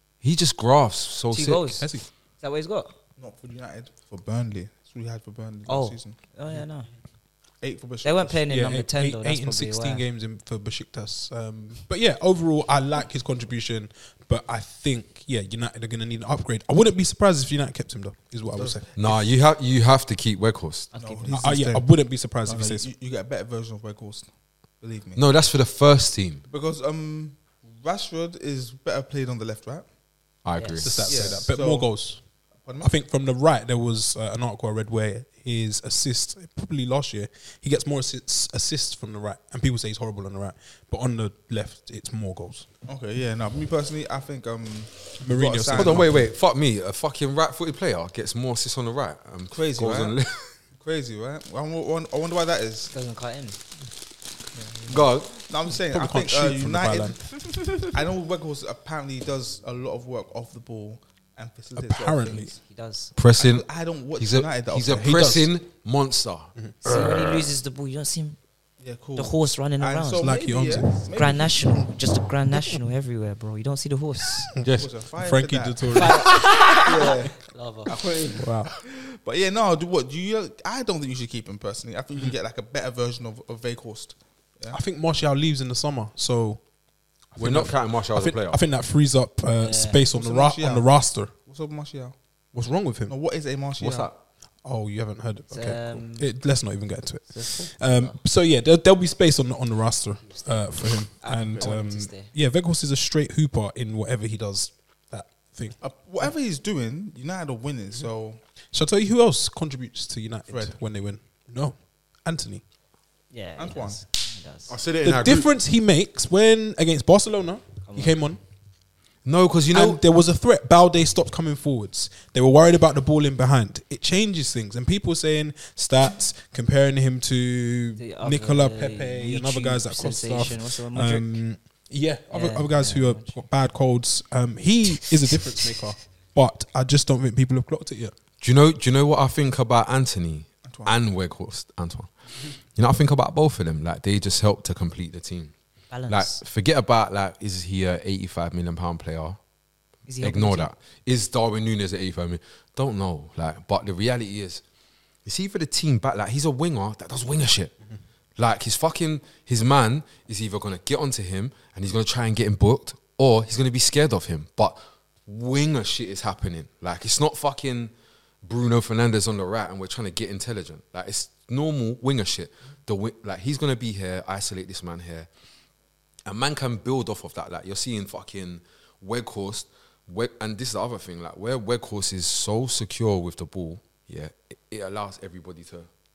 he just grasps so Two sick. goals. Has he? Is that what he's got? Not for United, for Burnley. That's what he had for Burnley Oh, last season. oh yeah, no. Eight for Bashir. They weren't playing in number eight- ten eight- though. That's eight and probably sixteen why. games in for Besiktas. Um, but yeah, overall, I like his contribution. But I think yeah, United are going to need an upgrade. I wouldn't be surprised if United kept him though. Is what I would say. Nah, you have you have to keep Weghorst. I'd keep him. he's I, I- yeah, I wouldn't be surprised No, if he no, says you, you get a better version of Weghorst. Believe me. No, that's for the first team. Because um, Rashford is better played on the left, right? I agree. the stats say Yeah, that. But so- more goals. Pardon I think from the right there was uh, an article I read where his assist probably last year he gets more assists, assists from the right, and people say he's horrible on the right, but on the left it's more goals. Okay, yeah. No, me personally, I think um, Mourinho got a said- sign Hold on, up. wait, wait. Fuck me. A fucking right-footed player gets more assists on the right. Um, Crazy, goals right? on the left. Crazy, right? I wonder, I wonder why that is. Doesn't cut in. God, No, I'm saying Probably I think can't uh, shoot from the United. I know Weghorst apparently does a lot of work off the ball and facilitates. a lot of Apparently. things. He does. pressing. I don't watch He's a United. that he's a often. He does. Mm-hmm. pressing monster. See when Uh, he loses the ball, you don't see him. yeah, cool. The horse running And around. so Like he maybe, owns yeah, maybe Grand National, just a Grand National everywhere, bro. You don't see the horse. Yes. Weghorst are fired for Frankie that. Dettori. Yeah. I Lava. couldn't- wow. But yeah, no. Do what? Do you? I don't think you should keep him personally. I think you can get like a better version of of Weghorst. I think Martial leaves in the summer, so I We're think not that- counting Martial I as a think, player. I think that frees up uh, space on What's the a ra- Martial? on the roster. What's up, with Martial? What's wrong with him? No, what is a Martial? What's that? Oh, you haven't heard it. Okay, cool. Um, it, let's not even get into it. Um, so yeah, there, there'll be space on the- on the roster uh, for him, and I want him um, to stay. yeah, Veghorst is a straight hooper in whatever he does. That thing. Uh, whatever he's doing, United are winning. So Shall I tell you who else contributes to United Fred. when they win? No, Anthony. Yeah. he Antoine. does. He does. I said it the difference he makes when against Barcelona, he came on. No, because you You know know, there was a threat. Balde stopped coming forwards. They were worried about the ball in behind. It changes things. And people saying stats, comparing him to The other Nicola Pepe and other YouTube guys that cost stuff. sensation. What's the one, Mudrick? Um, yeah, other, Yeah, other guys yeah, who have Mudrick. got bad colds. Um, he is a difference maker, but I just don't think people have clocked it yet. Do you know? Do you know what I think about Anthony Antoine. and Weghorst, Antoine? You know, I think about both of them. Like they just help to complete the team. Balance. Like forget about like is he a eighty-five million pound player? Is helping Ignore the team? that. Is Darwin Nunes an eighty-five million? Don't know. Like, but the reality is, it's either the team back. Like he's a winger that does winger shit. Like his fucking his man is either gonna get onto him and he's gonna try and get him booked, or he's gonna be scared of him. But winger shit is happening. Like it's not fucking Bruno Fernandez on the right and we're trying to get intelligent. Like it's normal winger shit. The wi- like he's gonna be here, isolate this man here. A man can build off of that. Like you're seeing fucking Weghorst, Weg- and this is the other thing. Like where Weghorst is so secure with the ball, yeah, it, it allows everybody to.